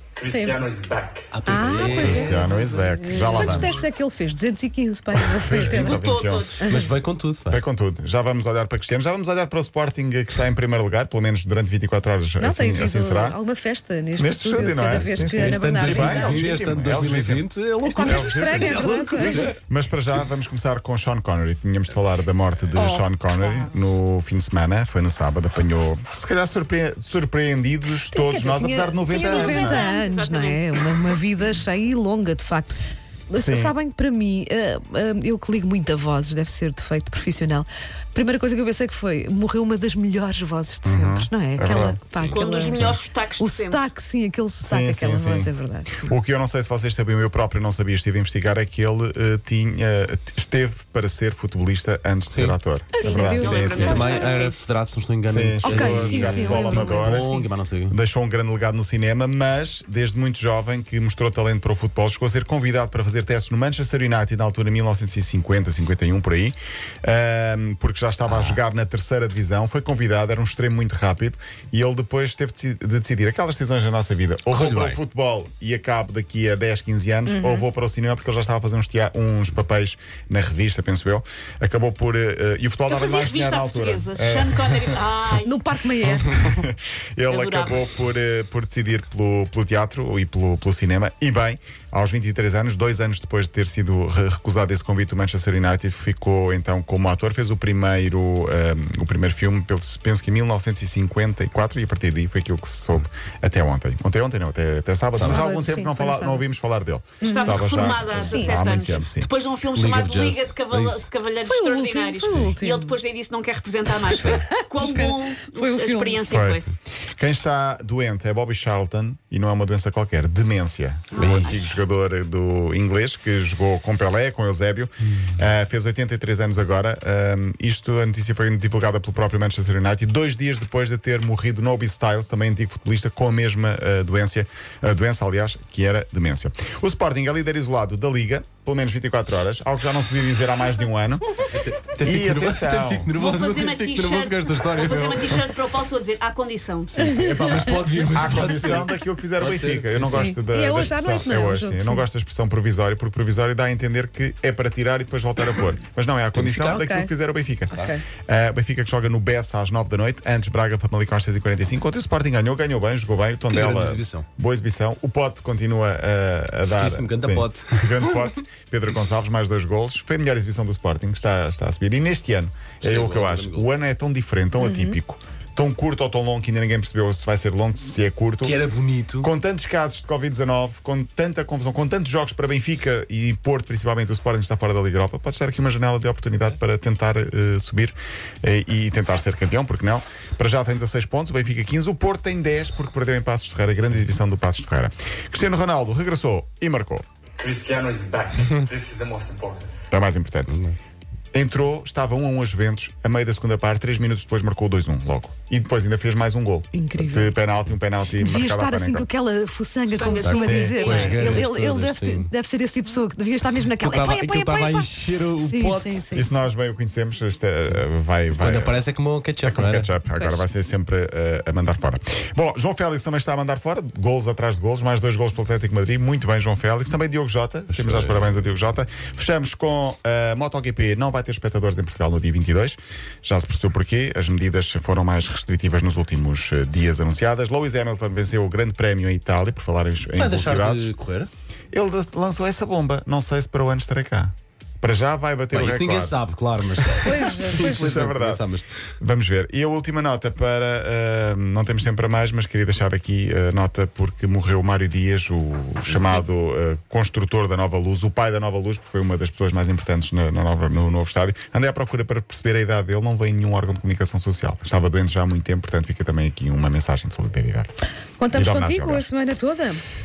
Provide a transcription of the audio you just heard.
is back. Ah, pois Ah, pois é. Já não is back. Já lá Quantos vamos. testes é que ele fez? 215, pai. Ele fez, Pedro. Ou 21. todos. Mas veio com tudo. pá. Vai com tudo. Já vamos olhar para Cristiano, já vamos olhar para o Sporting eh, que está em primeiro lugar, pelo menos durante 24 horas. Não, assim, tem havido assim será. alguma festa neste, Neste estúdio, estúdio, não cada é? vez Sim, que sim. Ana Este ano Bernardo bem, é 2020, legítimo, este é legítimo. ano um 2020 é Está loucura. mesmo estranho, é verdade. Mas para já vamos começar com Sean Connery. Tínhamos de falar da morte de Oh, Sean Connery no fim de semana, foi no sábado, apanhou. Se calhar surpre- surpreendidos Quer todos dizer, nós, tinha- apesar de 90 tinha anos. não 90 é? anos, não é? Uma, uma vida cheia e longa, de facto. Mas Sim. sabem que para mim, ah, ah, eu que ligo muito a vozes, deve ser defeito profissional. Primeira coisa que eu pensei que foi: morreu uma das melhores vozes de sempre, não é? Aquela, verdade. pá, Com um dos aquela melhores sotaques o de sempre. sotaque, sim, aquele sotaque, Sim, sim, aquela sim. voz, é verdade. sim. O que eu não sei se vocês sabiam, eu próprio não sabia, estive a investigar, é que ele eh, tinha, t- esteve para ser futebolista antes de Sim. ser ator. É sério? Eu Sim, lembro-me sim. dessa. Também era federado, se não estou enganado. Sim, Ok, chegou a sim, jogar sim, futebol lembro-me, amador. lembro-me, sim. mas não sei. o quê. Deixou um grande legado no cinema, mas desde muito jovem que mostrou talento para o futebol, chegou a ser convidado para fazer testes no Manchester United na altura de 1950, 51 por aí, ahm, porque já estava Ah. a jogar na terceira divisão. Foi convidado, era um extremo muito rápido e ele depois teve de deci- de decidir aquelas decisões da nossa vida. Ou vou Correu-lhe para o bem. futebol e acabo daqui a 10, 15 anos, Uhum. ou vou para o cinema porque ele já estava a fazer uns, tea- uns papéis na revista, penso eu. Acabou por. eh, eh, e o futebol Eu dava fazia mais revista dinheiro na à altura. portuguesa. É. Sean Connery. Ai, No Parque Maia. Ele Adorava. acabou por, eh, por decidir pelo, pelo teatro e pelo, pelo cinema. E bem, aos 23 anos, dois anos depois de ter sido re- recusado esse convite do Manchester United, ficou então como ator. Fez o primeiro, ehm, o primeiro filme, penso penso que em 1954, e a partir daí foi aquilo que se soube até ontem. Ontem, ontem não, até, até sábado. Mas já há algum Sábado, tempo sim, que não, foi fala- no sábado. não ouvimos falar dele. estava reformada já, há há 17 muito anos. tempo, sim. Depois de um filme League chamado of Justice. Liga de Cavala- É isso. de Cavalheiros Foi o último, Extraordinários. foi o último. E ele depois daí disso não quer representar mais. Foi. Quão bom Foi o a filme. experiência foi. Perfeito. Quem está doente é Bobby Charlton e não é uma doença qualquer, demência. O antigo jogador do inglês que jogou com Pelé, com Eusébio, ah, fez 83 anos agora. Ahm, isto, a notícia foi divulgada pelo próprio Manchester United dois dias depois de ter morrido Noby Styles, também antigo futebolista, com a mesma ah, doença, a doença, aliás, que era demência. O Sporting é líder isolado da Liga, pelo menos 24 horas, algo que já não se podia dizer há mais de um ano. Até E fico nervoso, atenção. até fico Vou nervoso, fazer até uma fico nervoso com esta t-shirt. história. Vou fazer meu. uma t-shirt para o Paulo, sou a dizer à condição. Epá, mas pode vir, mas à pode condição ser. daquilo que fizeram o Pode ser, Benfica. sim, Eu não sim. gosto da, E é da hoje à expressão. noite, não é? é Um hoje, jogo, sim. Eu não sim. gosto da expressão provisório, porque provisório dá a entender que é para tirar e depois voltar a pôr. Mas não, é à condição ficar. daquilo Ok. que fizeram o Benfica. Ok. Ah, O Benfica que joga no Bessa às 9 da noite, antes Braga, Famalicão às 6h45. Ontem o Sporting ganhou, ganhou bem, jogou bem. O Tondela, grande exibição. boa exibição. O Pote continua a, a dar. Fortíssimo, grande sim. Pote. Grande Pote. Pedro Gonçalves, mais dois golos. Foi a melhor exibição do Sporting, está, está a subir. E neste ano, é Sim, um o que eu grande acho. gol. O ano é tão diferente, tão atípico. Tão curto ou tão longo que ainda ninguém percebeu se vai ser longo, se é curto Que era bonito. com tantos casos de Covid-19, com tanta confusão, com tantos jogos para Benfica e Porto, principalmente o Sporting está fora da Liga Europa, pode estar aqui uma janela de oportunidade para tentar eh, subir eh, e tentar ser campeão, porque não? Para já tem 16 pontos, o Benfica 15, o Porto tem 10 porque perdeu em Passos de Ferreira, grande exibição do Passos de Ferreira. Cristiano Ronaldo regressou e marcou. Cristiano is back. this is the most important. É o mais importante. Entrou, estava 1 a 1 a Juventus, a meio da segunda parte, 3 minutos depois marcou o 2-1 logo. E depois ainda fez mais um gol. Incrível. De penalti, um penalti Devia marcado à estar assim panenca. com aquela fuçanga, como Sim, costuma sim, dizer. com não é? as Ele, garas ele- ele todas, deve, ter- sim. deve ser esse tipo de pessoa que devia estar mesmo naquela. Aquilo tava- Apoia, aquilo apoia, estava a apoia, apoia. encher o Sim, pote. sim, sim. E se nós bem o conhecemos, este, eh, vai, vai. Quando aparece é como um ketchup, Com não era? ketchup, agora Pois. vai ser sempre eh, a mandar fora. Bom, João Félix também está a mandar fora, gols atrás de gols, mais dois gols pelo Atlético de Madrid, muito bem, João Félix. Também Diogo Jota, temos é. já os parabéns a Diogo Jota. Fechamos com a MotoGP, não vai ter espectadores em Portugal no dia 22, já se percebeu porquê, as medidas foram mais restritivas nos últimos eh, dias anunciadas. Lewis Hamilton venceu o Grande Prémio em Itália, por falar em, em Vai deixar velocidades. de correr? Ele lançou essa bomba, não sei se para o ano estarei cá. Para já vai bater Bem, o isso recorde. ninguém sabe, claro, mas. Pois, pois. Isso é verdade. Ninguém sabe, mas- Vamos ver. E a última nota para. ah, não temos tempo para mais, mas queria deixar aqui a nota porque morreu o Mário Dias, o chamado ah, construtor da Nova Luz, o pai da Nova Luz, porque foi uma das pessoas mais importantes na, na nova- no novo estádio. Andei à procura para perceber a idade dele, não veio em nenhum órgão de comunicação social. Estava doente já há muito tempo, portanto fica também aqui uma mensagem de solidariedade. Contamos E de homenagem ao contigo a gajo. semana toda?